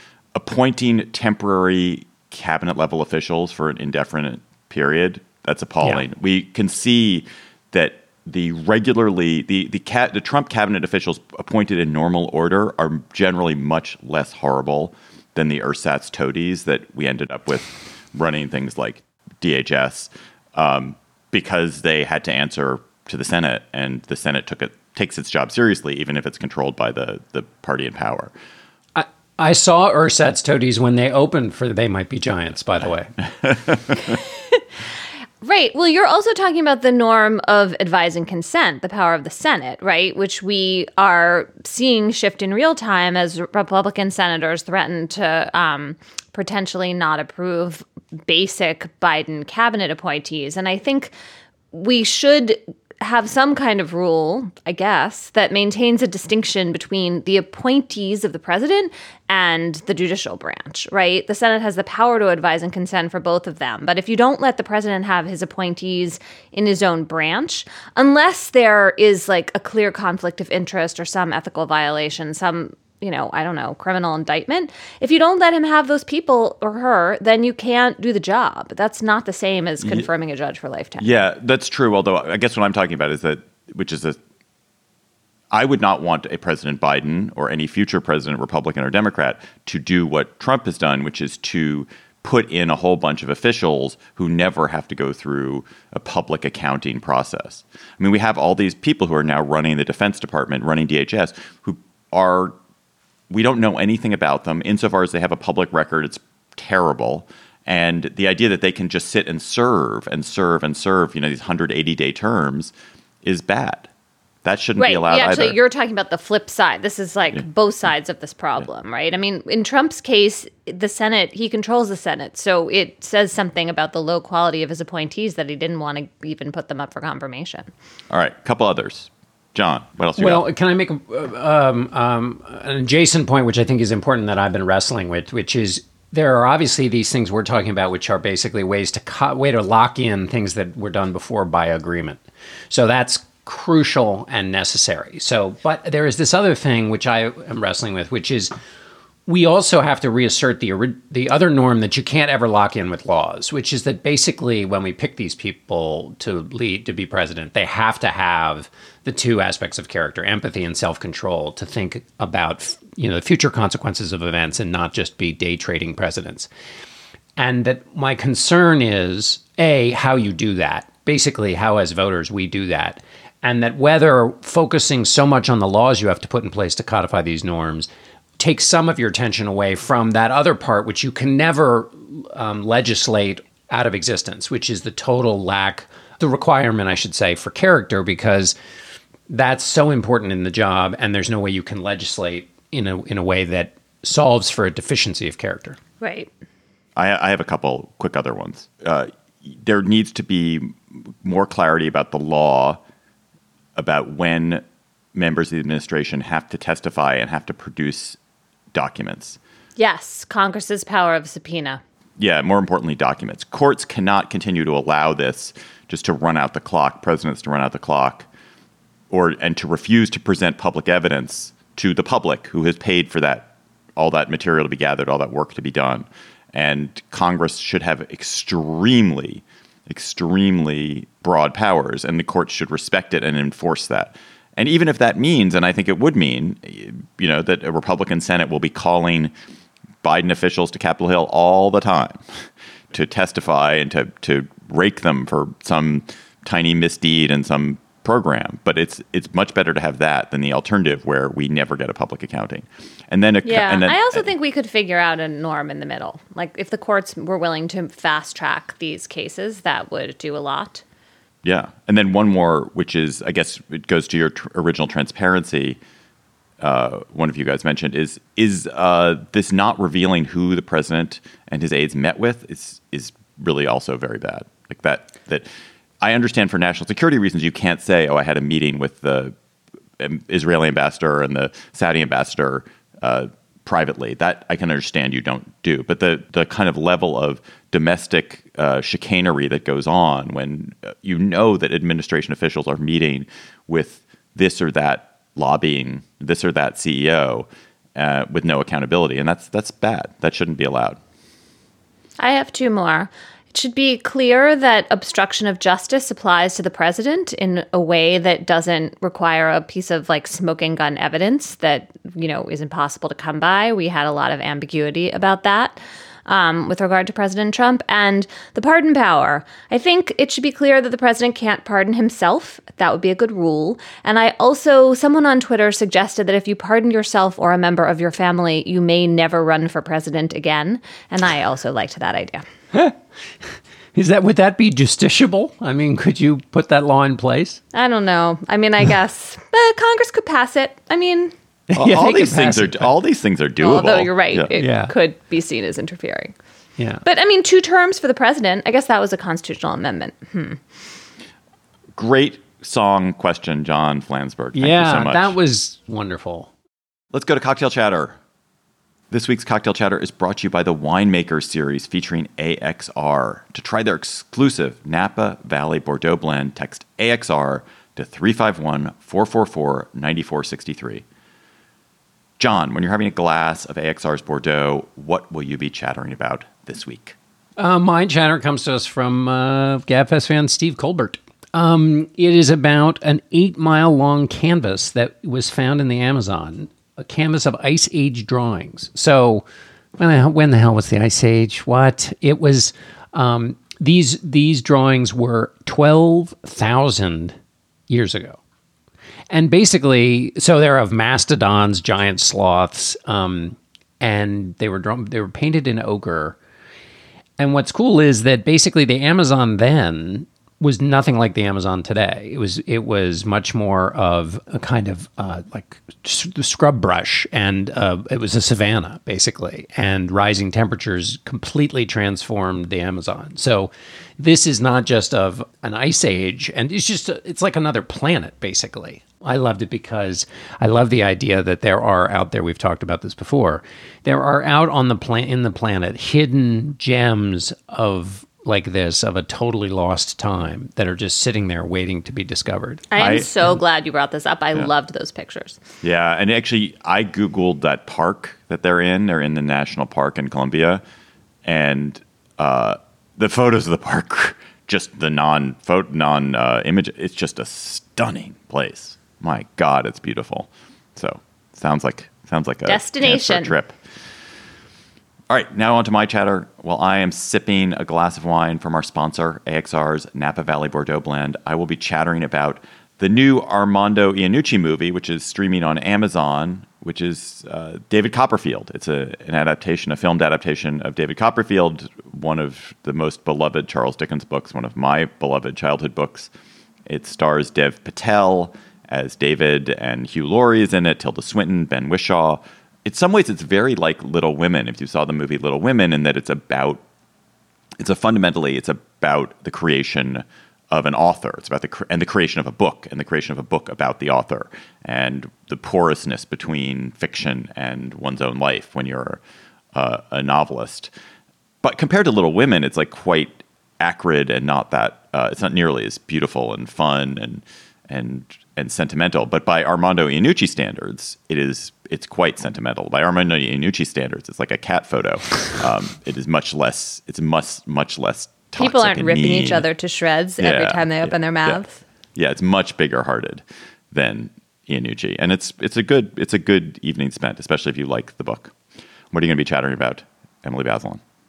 Appointing temporary cabinet level officials for an indefinite period, that's appalling. Yeah. We can see that the regularly the the, the Trump cabinet officials appointed in normal order are generally much less horrible than the ersatz toadies that we ended up with running things like DHS um, because they had to answer to the Senate and the Senate took it takes its job seriously even if it's controlled by the the party in power. I, saw Ersatz toadies when they opened for They Might Be Giants, by the way. Right. Well, you're also talking about the norm of advise and consent, the power of the Senate, right? Which we are seeing shift in real time as Republican senators threaten to um, potentially not approve basic Biden cabinet appointees. And I think we should have some kind of rule, I guess, that maintains a distinction between the appointees of the president and the judicial branch, right? The Senate has the power to advise and consent for both of them. But if you don't let the president have his appointees in his own branch, unless there is like a clear conflict of interest or some ethical violation, some you know, I don't know, criminal indictment. If you don't let him have those people or her, then you can't do the job. That's not the same as confirming a judge for lifetime. Yeah, that's true. Although I guess what I'm talking about is that, which is a, I would not want a President Biden or any future president, Republican or Democrat, to do what Trump has done, which is to put in a whole bunch of officials who never have to go through a public accounting process. I mean, we have all these people who are now running the Defense Department, running DHS, who are we don't know anything about them insofar as they have a public record it's terrible and the idea that they can just sit and serve and serve and serve you know these 180 day terms is bad that shouldn't right. be allowed yeah, actually, either. you're talking about the flip side. This is like Yeah. both sides of this problem, right? I mean, in Trump's case, the Senate, he controls the Senate. So it says something about the low quality of his appointees that he didn't want to even put them up for confirmation. all right a couple others john what else you Well, got can I make a, um, um, an adjacent point, which I think is important that I've been wrestling with, which is there are obviously these things we're talking about, which are basically ways to co- way to lock in things that were done before by agreement. So that's crucial and necessary. So, but there is this other thing which I am wrestling with, which is we also have to reassert the the other norm that you can't ever lock in with laws, which is that basically when we pick these people to lead to be president, they have to have the two aspects of character, empathy and self-control to think about, you know, the future consequences of events and not just be day trading presidents. And that my concern is A, how you do that. Basically, how as voters we do that. And that whether focusing so much on the laws you have to put in place to codify these norms takes some of your attention away from that other part, which you can never um, legislate out of existence, which is the total lack, the requirement, I should say, for character, because that's so important in the job, and there's no way you can legislate in a in a way that solves for a deficiency of character. Right. I, I have a couple quick other ones. Uh, there needs to be more clarity about the law about when members of the administration have to testify and have to produce documents. Yes, Congress's power of subpoena. Yeah, more importantly, documents. Courts cannot continue to allow this just to run out the clock, presidents to run out the clock, or and to refuse to present public evidence to the public who has paid for that all that material to be gathered, all that work to be done. And Congress should have extremely, extremely broad powers, and the courts should respect it and enforce that. And even if that means, and I think it would mean, you know, that a Republican Senate will be calling Biden officials to Capitol Hill all the time to testify and to, to rake them for some tiny misdeed in some program. But it's it's much better to have that than the alternative where we never get a public accounting. And then, a, Yeah, and then I also think we could figure out a norm in the middle. Like if the courts were willing to fast track these cases, that would do a lot. Yeah, and then one more, which is, I guess, it goes to your tr- original transparency. Uh, one of you guys mentioned is is uh, this not revealing who the president and his aides met with is is really also very bad. Like that that I understand for national security reasons you can't say, oh, I had a meeting with the um, Israeli ambassador and the Saudi ambassador uh, privately. That I can understand you don't do, but the the kind of level of domestic uh, chicanery that goes on when uh, you know that administration officials are meeting with this or that lobbying this or that CEO uh, with no accountability, and that's that's bad. That shouldn't be allowed. I have two more. It should be clear that obstruction of justice applies to the president in a way that doesn't require a piece of like smoking gun evidence that, you know, is impossible to come by. We had a lot of ambiguity about that. Um, with regard to President Trump and the pardon power. I think it should be clear that the president can't pardon himself. That would be a good rule. And I also, someone on Twitter suggested that if you pardon yourself or a member of your family, you may never run for president again. And I also liked that idea. Is that would that be justiciable? I mean, could you put that law in place? I don't know. I mean, I guess but Congress could pass it. I mean, All, Yeah, all these things pass are it, all these things are doable. although you're right, Yeah. it Yeah. could be seen as interfering. Yeah. But I mean, two terms for the president. I guess that was a constitutional amendment. Hmm. great song question, John Flansburgh. Thank yeah, you so much. that was wonderful. Let's go to Cocktail Chatter. This week's Cocktail Chatter is brought to you by the Winemaker series featuring AXR. To try their exclusive Napa Valley Bordeaux blend, text AXR to 351 444 9463. John, when you're having a glass of AXR's Bordeaux, what will you be chattering about this week? Uh, my chatter comes to us from uh, GabFest fan Steve Colbert. Um, it is about an eight mile long canvas that was found in the Amazon, a canvas of Ice Age drawings. So, when the, hell- when the hell was the Ice Age? What? It was, um, these, these drawings were 12,000 years ago. And basically, so they're of mastodons, giant sloths, um, and they were drawn, they were painted in ochre. And what's cool is that basically the Amazon then was nothing like the Amazon today. It was it was much more of a kind of uh, like scrub brush, and uh, it was a savanna basically. And rising temperatures completely transformed the Amazon. So this is not just of an ice age, and it's just a, it's like another planet basically. I loved it because I love the idea that there are out there. We've talked about this before. There are out on the plan in the planet hidden gems of like this of a totally lost time that are just sitting there waiting to be discovered. I am I- so glad you brought this up. I loved those pictures. Yeah, and actually, I googled that park that they're in. They're in the national park in Colombia, and uh, the photos of the park, just the non photo, non uh, image. It's just a stunning place. My God, it's beautiful. So sounds like sounds like a chance for a Destination. trip. All right, now on to my chatter. While I am sipping a glass of wine from our sponsor, AXR's Napa Valley Bordeaux blend, I will be chattering about the new Armando Iannucci movie, which is streaming on Amazon, which is uh, David Copperfield. It's a, an adaptation, a filmed adaptation of David Copperfield, one of the most beloved Charles Dickens books, one of my beloved childhood books. It stars Dev Patel as David, and Hugh Laurie is in it, Tilda Swinton, Ben Whishaw. In some ways, it's very like Little Women. If you saw the movie Little Women, in that it's about it's a fundamentally it's about the creation of an author. It's about the and the creation of a book and the creation of a book about the author and the porousness between fiction and one's own life when you're uh, a novelist. But compared to Little Women, it's like quite acrid and not that. Uh, it's not nearly as beautiful and fun and and and sentimental. But by Armando Iannucci standards, it is it's quite sentimental. By Armando Iannucci standards, it's like a cat photo. Um, it is much less. It's much much less. Toxic People aren't and ripping mean. each other to shreds every time they open yeah, their yeah. mouths. Yeah, it's much bigger hearted than Iannucci, and it's it's a good it's a good evening spent, especially if you like the book. What are you going to be chattering about, Emily Bazelon?